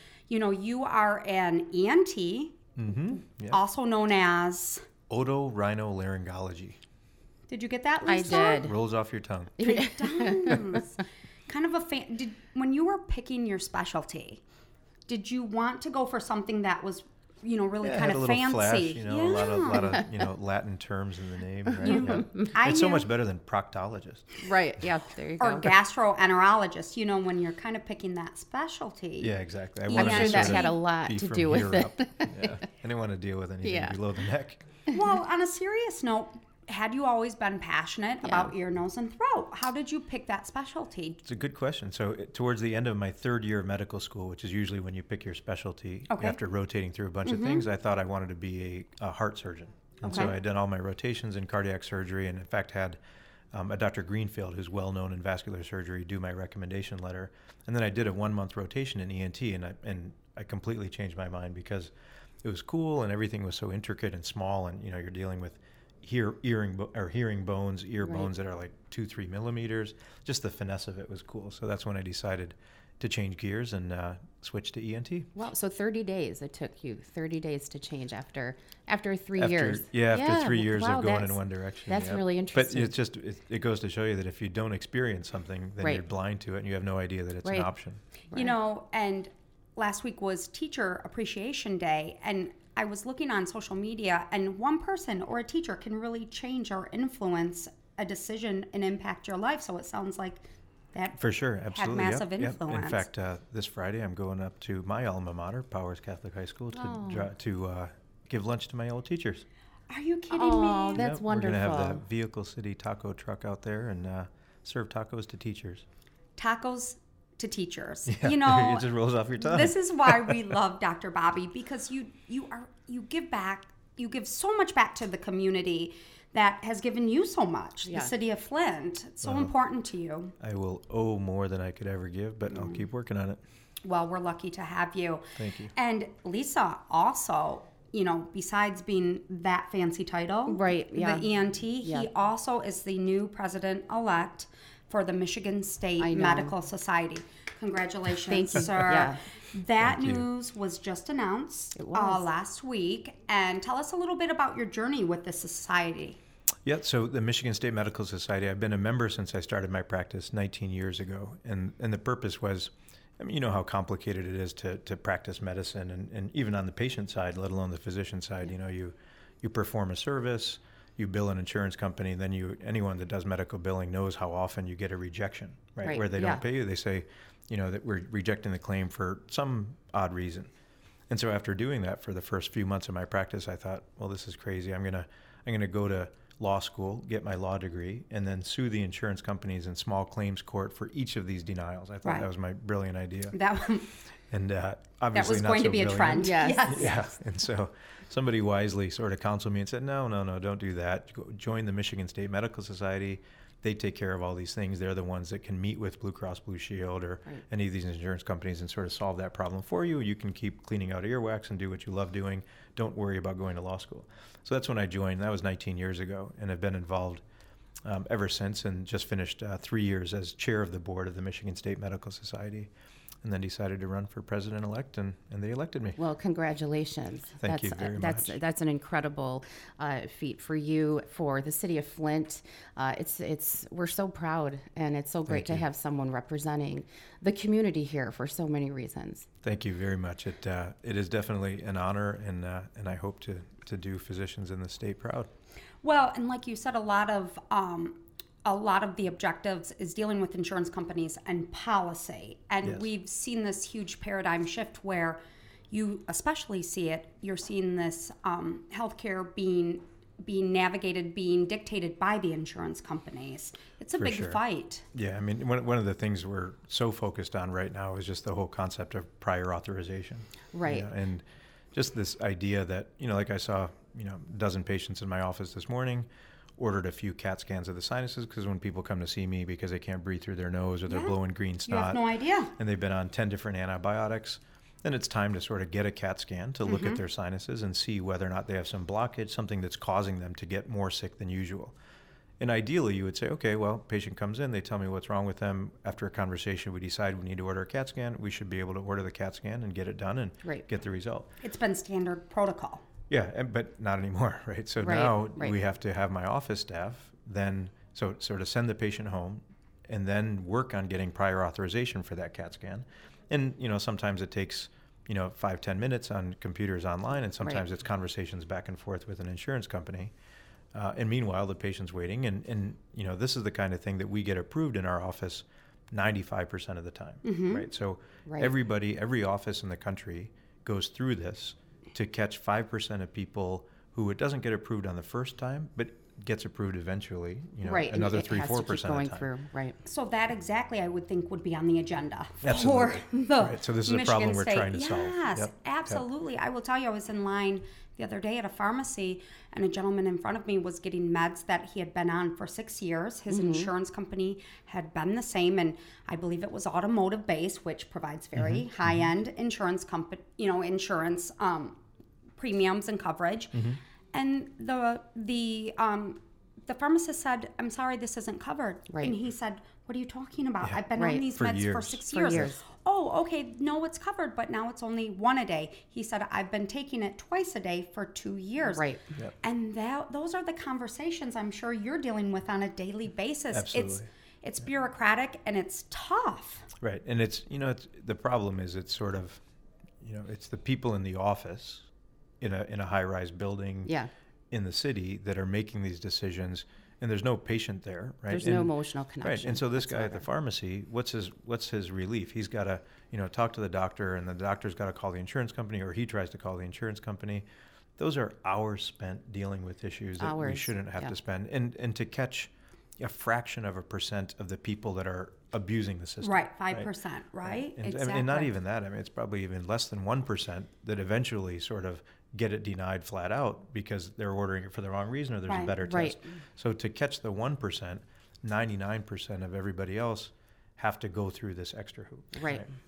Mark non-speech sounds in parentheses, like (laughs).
you know, you are an ENT, Mm-hmm. Yeah. also known as. Otorhinolaryngology. Did you get that, I did. Rolls off your tongue. It does. (laughs) kind of a fan. Did when you were picking your specialty, did you want to go for something that was, you know, really Yeah, kind of fancy? flash, you know, a lot of, lot of, you know, Latin terms in the name. (laughs) Right? You- Yeah. I It's so knew- much better than proctologist. Right. Yeah. There you go. or (laughs) gastroenterologist. You know, when you're kind of picking that specialty. Yeah, exactly. I I'm wanted sure to that sort had a lot to do with it. Yeah. I didn't want to deal with anything Yeah. below the neck. Well, on a serious note, had you always been passionate about ear, nose, and throat? How did you pick that specialty? It's a good question. So, towards the end of my third year of medical school, which is usually when you pick your specialty Okay. after rotating through a bunch of things, I thought I wanted to be a, a heart surgeon. And so I had done all my rotations in cardiac surgery, and in fact had um, a Dr. Greenfield, who's well known in vascular surgery, do my recommendation letter. And then I did a one month rotation in ENT, and I, and I completely changed my mind because it was cool and everything was so intricate and small, and you know you're dealing with hear, earring bo- or hearing bones, ear Right. bones that are like two three millimeters. Just the finesse of it was cool. So that's when I decided to change gears and uh, switch to ENT. Wow. So 30 days it took you. 30 days to change after after three after, years. Yeah, after three years wow, of going in one direction. that's yeah. really interesting. But interesting. it's just it, it goes to show you that if you don't experience something, then Right. you're blind to it, and you have no idea that it's Right. an option. You know, and last week was Teacher Appreciation Day, and I was looking on social media, and one person or a teacher can really change or influence a decision and impact your life. So it sounds like that For sure, absolutely. yep, massive yep. influence. In fact, uh, this Friday I'm going up to my alma mater, Powers Catholic High School, to Oh. dri- to uh, give lunch to my old teachers. Are you kidding Oh, me? that's Yep, We're gonna have the Vehicle City Taco truck out there and uh, serve tacos to teachers. Tacos to teachers. (laughs) Yeah, you (laughs) know, it just rolls off your tongue. this is why we (laughs) love Dr. Bobby because you you are you give back you give so much back to the community that has given you so much Yeah. the city of Flint it's Uh-huh. so important to you I will owe more than I could ever give, but Mm. I'll keep working on it. well we're lucky to have you Thank you. and Lisa also you know besides being that fancy title Right, yeah. the ENT Yeah. he also is the new president elect for the Michigan State Medical Society congratulations Thank you. sir Yeah. That Thank you. news was just announced It Uh, last week. And tell us a little bit about your journey with the society. Yeah, so the Michigan State Medical Society, I've been a member since I started my practice 19 years ago. And, and the purpose was, I mean, you know how complicated it is to, to practice medicine and, and even on the patient side, let alone the physician side, you know, you, you perform a service, you bill an insurance company, then you, anyone that does medical billing knows how often you get a rejection, right? Right, Where they yeah. don't pay you, they say, you know, that we're rejecting the claim for some odd reason. And so after doing that for the first few months of my practice, I thought, well, this is crazy. I'm gonna I'm gonna go to law school, get my law degree, and then sue the insurance companies in small claims court for each of these denials. I thought Right. that was my brilliant idea, (laughs) That, and uh, that obviously was not going so to be a brilliant. trend. Yes. (laughs) Yeah, and so somebody wisely sort of counseled me and said, no, no, no, don't do that. Go, join the Michigan State Medical Society. They take care of all these things. They're the ones that can meet with Blue Cross Blue Shield or Right. any of these insurance companies and sort of solve that problem for you. You can keep cleaning out earwax and do what you love doing. Don't worry about going to law school. So that's when I joined. That was 19 years ago, and I've been involved um, ever since and just finished uh, three years as chair of the board of the Michigan State Medical Society. And then decided to run for president elect, and, and they elected me. Well, congratulations. Thank that's, you very that's, much. That's an incredible uh, feat for you, for the city of Flint. Uh, it's, it's, we're so proud, and it's so great Thank to you. have someone representing the community here for so many reasons. Thank you very much. It uh, it is definitely an honor, and uh, and I hope to to do physicians in the state proud. Well, and like you said, a lot of um, a lot of the objectives is dealing with insurance companies and policy, and Yes. we've seen this huge paradigm shift where you especially see it. You're seeing this um, healthcare being being navigated, being dictated by the insurance companies. It's a For big sure. fight. Yeah, I mean, one, one of the things we're so focused on right now is just the whole concept of prior authorization. you Right. know, and just this idea that, you know, like I saw, you know, a dozen patients in my office this morning, ordered a few CAT scans of the sinuses because when people come to see me because they can't breathe through their nose or they're Yeah. blowing green You snot have no idea. and they've been on 10 different antibiotics, then it's time to sort of get a CAT scan to look Mm-hmm. at their sinuses and see whether or not they have some blockage, something that's causing them to get more sick than usual. And ideally, you would say, okay, well, patient comes in, they tell me what's wrong with them. After a conversation, we decide we need to order a CAT scan. We should be able to order the CAT scan and get it done and Right. get the result. It's been standard protocol. Yeah, and, but not anymore, (laughs) right? So Right, now right. we have to have my office staff then, so sort of send the patient home and then work on getting prior authorization for that CAT scan. And, you know, sometimes it takes, you know, five, 10 minutes on computers online, and sometimes it's conversations back and forth with an insurance company. Uh, and meanwhile, the patient's waiting. And, and, you know, this is the kind of thing that we get approved in our office 95% of the time, right? So Right. everybody, every office in the country goes through this to catch 5% of people who it doesn't get approved on the first time, but gets approved eventually, you know, right. and another it three, has to four keep percent going the time. through. Right. So that exactly, I would think, would be on the agenda Absolutely. for (laughs) the Right, so this is a Michigan problem we're State. trying to solve. Yes, Yep, yep. absolutely. I will tell you, I was in line the other day at a pharmacy, and a gentleman in front of me was getting meds that he had been on for six years. His Mm-hmm. insurance company had been the same, and I believe it was automotive based, which provides very Mm-hmm, high end insurance company, you know, insurance um, premiums and coverage. And the the um, the pharmacist said, "I'm sorry, this isn't covered." Right. And he said, "What are you talking about? I've been Right. on these For meds for six years. six For years." years. Oh, okay. No, it's covered, but now it's only one a day. He said, "I've been taking it twice a day for two years." Right. Yep. And that those are the conversations I'm sure you're dealing with on a daily basis. Absolutely. It's Absolutely. it's bureaucratic and it's tough. Right, and it's you know it's, the problem is it's sort of, you know, it's the people in the office, in a in a high rise building, Yeah. in the city that are making these decisions, and there's no patient there, right? There's no emotional connection. Right, and so this guy at the pharmacy, what's his what's his relief? He's got to you know talk to the doctor, and the doctor's got to call the insurance company, or he tries to call the insurance company. Those are hours spent dealing with issues that we shouldn't have yeah. to spend, and and to catch a fraction of a percent of the people that are abusing the system. Right, five percent. Right. And, exactly. and not even that. I mean, it's probably even less than one percent that eventually sort of get it denied flat out because they're ordering it for the wrong reason or there's a Right. better Right. test. So to catch the one percent, ninety nine percent of everybody else have to go through this extra hoop. Right.